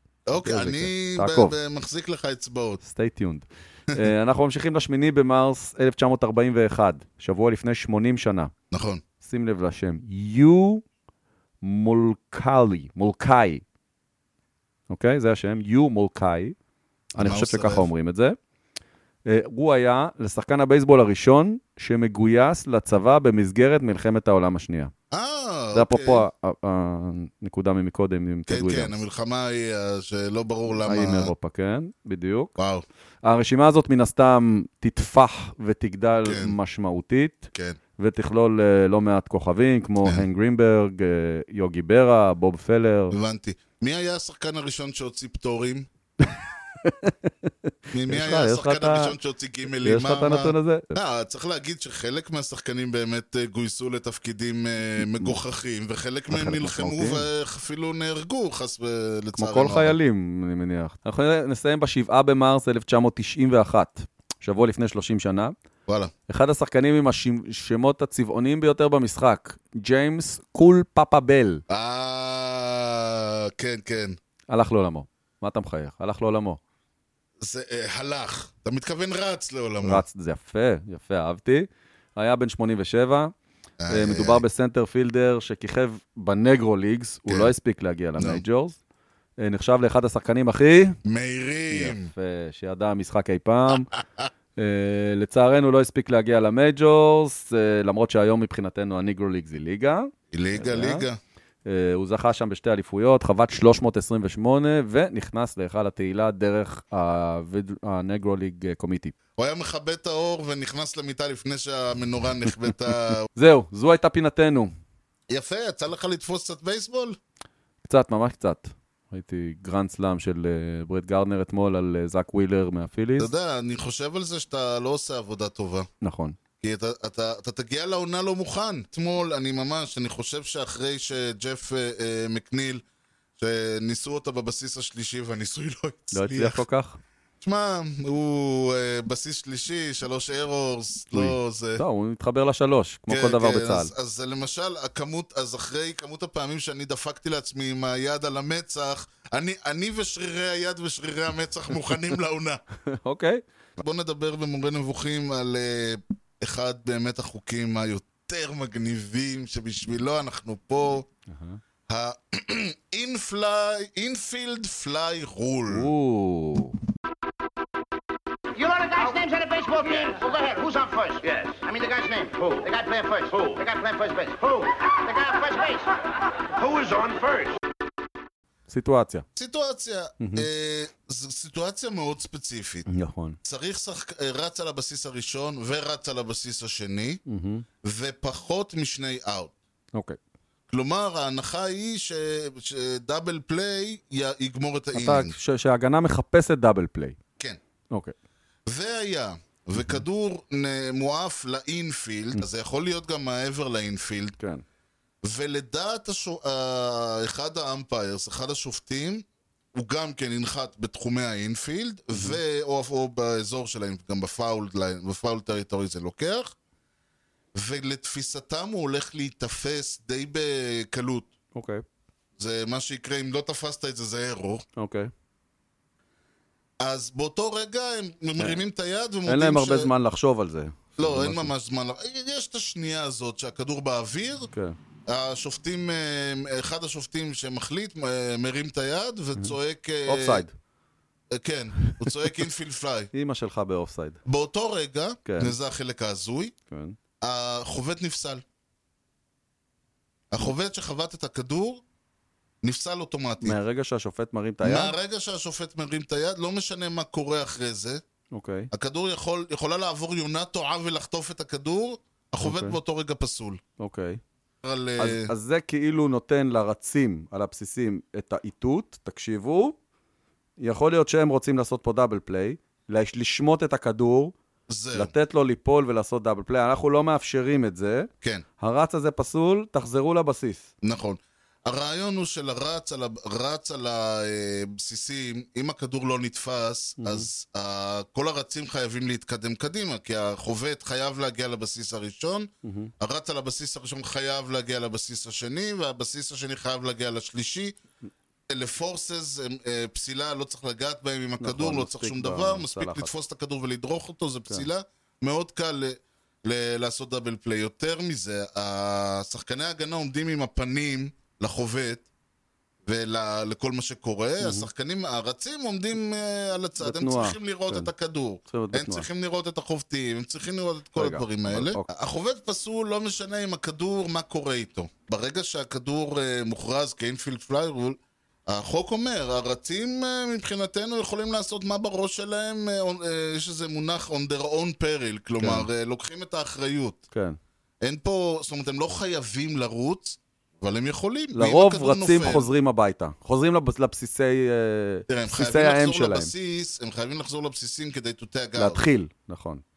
אוקיי, זה אני כן. ב- תעקוב. ב- מחזיק לך אצבעות. stay tuned. אה, אנחנו ממשיכים ל-8 במרס 1941, שבוע לפני 80 שנה. נכון. שים לב לשם, יו מולקלי, מולקאי. אוקיי? זה השם, יו מולקאי. אני מה חושב הוא סירב? שככה אומרים את זה. אה, הוא היה לשחקן הבייסבול הראשון שמגויס לצבא במסגרת מלחמת העולם השנייה. אה, אוקיי. זה אפרופו ה- ה- הנקודה ממקודם עם כן, טד וויליאמס. כן, המלחמה היא אה, שלא ברור למה... עם אירופה, כן, בדיוק. וואו, הרשימה הזאת מן הסתם תתפח ותגדל כן. משמעותית, כן. ותכלול אה, לא מעט כוכבים, כמו כן. הנג גרינברג, אה, יוגי ברה, בוב פלר. הבנתי. מי היה השחקן הראשון שהוציא פטורים? מי מי יש לך- היה יש לך את השחקן ה- הראשון שהוציא גימלים? יש לך מה- את הנתון מה- הזה? אה, צריך להגיד שחלק מהשחקנים באמת אה, גויסו לתפקידים אה, מגוחכים, וחלק מהם וחלק נלחמו משמעותיים. ואפילו נהרגו, חס ולצערנו. כמו כל חיילים, אני מניח. אנחנו נסיים ב-7 במרס 1991, שבוע לפני 30 שנה. וואלה. אחד השחקנים עם השמות הצבעוניים ביותר במשחק, ג'יימס קול פאפאבל, אה... כן, כן. הלך לעולמו. מה אתה מחייך? הלך לעולמו. זה אה, הלך. אתה מתכוון רץ לעולמו. רץ, זה יפה, יפה, אהבתי. היה בן 87, אה, מדובר בסנטר פילדר שכיכב בנגרו ליגס, הוא כן. לא הספיק להגיע לא. למייג'ורס. אה, נחשב לאחד השחקנים הכי אה, מהירים. יפה שידע המשחק אי פעם. אה, לצערנו לא הספיק להגיע למייג'ורס, אה, למרות שהיום מבחינתנו הנגרו ליגס היא ליגה. ליגה, יודע. ליגה. אה, הוא זכה שם בשתי אליפויות, חבט 328, ונכנס להיכל התהילה דרך הוויד- הנגרו ליג אה, קומיטי. הוא היה מכבה את האור ונכנס למיטה לפני שהמנורה נכבתה. זהו, זו הייתה פינתנו. יפה, יצא לך לתפוס קצת בייסבול? קצת, ממש קצת. ראיתי גרנד סלאם של אה, ברד גרנר אתמול על אה, זאק ווילר אתה מהפיליז. יודע, אני חושב על זה שאתה לא עושה עבודה טובה. נכון. כי אתה, אתה, אתה תגיע לעונה לא מוכן. אתמול, אני ממש, אני חושב שאחרי שג'ף אה, אה, מקניל, שניסו אותו בבסיס השלישי והניסוי לא לא הצליח הצליח. אה. כל כך? תשמע, הוא אה, בסיס שלישי, שלוש ארורס, אוי. לא זה... לא, הוא מתחבר לשלוש, כמו כן, כל דבר כן, בצה"ל. אז, אז למשל, הכמות, אז אחרי כמות הפעמים שאני דפקתי לעצמי עם היד על המצח, אני, אני ושרירי היד ושרירי המצח מוכנים לעונה. אוקיי. בואו נדבר במורה נבוכים על uh, אחד באמת החוקים היותר מגניבים שבשבילו אנחנו פה, ה-infield fly rule. או, You know the guy's names on the baseball team? Well, go ahead. Who's on first? Yes. I mean the guy's name. Who? The guy playing first. Who? The guy playing first base. Who? The guy on first base. Who is on first? סיטואציה. סיטואציה, אה, זו סיטואציה מאוד ספציפית. נכון. צריך שחק... אה, רץ על הבסיס הראשון ורץ על הבסיס השני, ופחות משני אאוט. אוקיי. כלומר, ההנחה היא ש- שדאבל פליי י... יגמור את אתה- האינינג. ש- שההגנה מחפשת דאבל פליי. כן. אוקיי. והיה וכדור נ- מועף לאינפילד, אז זה יכול להיות גם מעבר לאינפילד, כן. ולדעת השו... אה, אחד האמפיירס, אחד השופטים, הוא גם כן ינחת בתחומי האינפילד, ו... או, או באזור שלהם, גם בפאול, ליין- בפאול טריטורי זה לוקח, ולתפיסתם הוא הולך להיתפס די בקלות. אוקיי. זה מה שיקרה, אם לא תפסת את זה, זה ארור. אוקיי. אז באותו רגע הם מרימים את היד ומודים כן. אין להם הרבה זמן לחשוב על זה. לא, אין ממש זמן. לה- יש את השנייה הזאת שהכדור באוויר, כן. השופטים, אה, אחד השופטים שמחליט אה, מרים את היד וצועק... אה, אופסייד. אה, כן, הוא צועק אינפיל פליי. אימא שלך באופסייד. באותו רגע, כן. וזה החלק ההזוי, כן. החובט נפסל. החובט שחבט את הכדור נפסל אוטומטית. מהרגע שהשופט מרים את היד? מהרגע שהשופט מרים את היד, לא משנה מה קורה אחרי זה, אוקיי. הכדור יכול, יכולה לעבור יונה טועה ולחטוף את הכדור, החובט אוקיי. באותו רגע פסול. אוקיי. על, אז, אה, אז זה כאילו נותן לרצים על הבסיסים את האיתות, תקשיבו, יכול להיות שהם רוצים לעשות פה דאבל פליי, לש- לשמוט את הכדור, זהו, לתת לו ליפול ולעשות דאבל פליי, אנחנו לא מאפשרים את זה, כן, הרץ הזה פסול, תחזרו לבסיס. נכון. הרעיון הוא שלרץ על, הב- רץ על הבסיסים, אם הכדור לא נתפס, Mhm. אז ה, כל הרצים חייבים להתקדם קדימה, כי החובט חייב להגיע לבסיס הראשון, הרץ על הבסיס הראשון חייב להגיע לבסיס השני, והבסיס השני חייב להגיע לשלישי. לפורסס, הם, אה, פסילה, לא צריך לגעת בהם עם הכדור, נכון, לא צריך מספיק כן. שום דבר, בצלחת. מספיק לתפוס את הכדור ולדרוך אותו, זה פסילה. מאוד קל ל- ל- לעשות דאבל פליי. יותר מזה, השחקני ההגנה עומדים עם הפנים לחובט ולכל מה שקורה, השחקנים הרצים עומדים אה, על הצד, הם בתנועה, צריכים לראות כן. את הכדור. צריכים להיות הם בתנועה. צריכים לראות את החובטים, הם צריכים לראות את כל רגע, הדברים אבל- האלה. אוקיי. החובט פסול, לא משנה עם הכדור, מה קורה איתו. ברגע שהכדור אה, מוכרז כאינפילד פליירול, החוק אומר, הרצים אה, מבחינתנו יכולים לעשות מה בראש שלהם, אה, אה, יש איזה מונח on their own peril, כלומר, אה, לוקחים את האחריות. כן. אין פה, זאת אומרת, הם לא חייבים לרוץ, אבל הם יכולים. לרוב ואם הכדור רצים נופל- חוזרים הביתה, חוזרים לבס- לבסיסי אה, תראה, הם בסיסי חייבים האם לחזור שלהם. לבסיס, הם חייבים לחזור לבסיסים כדי to tag out. להתחיל, נכון.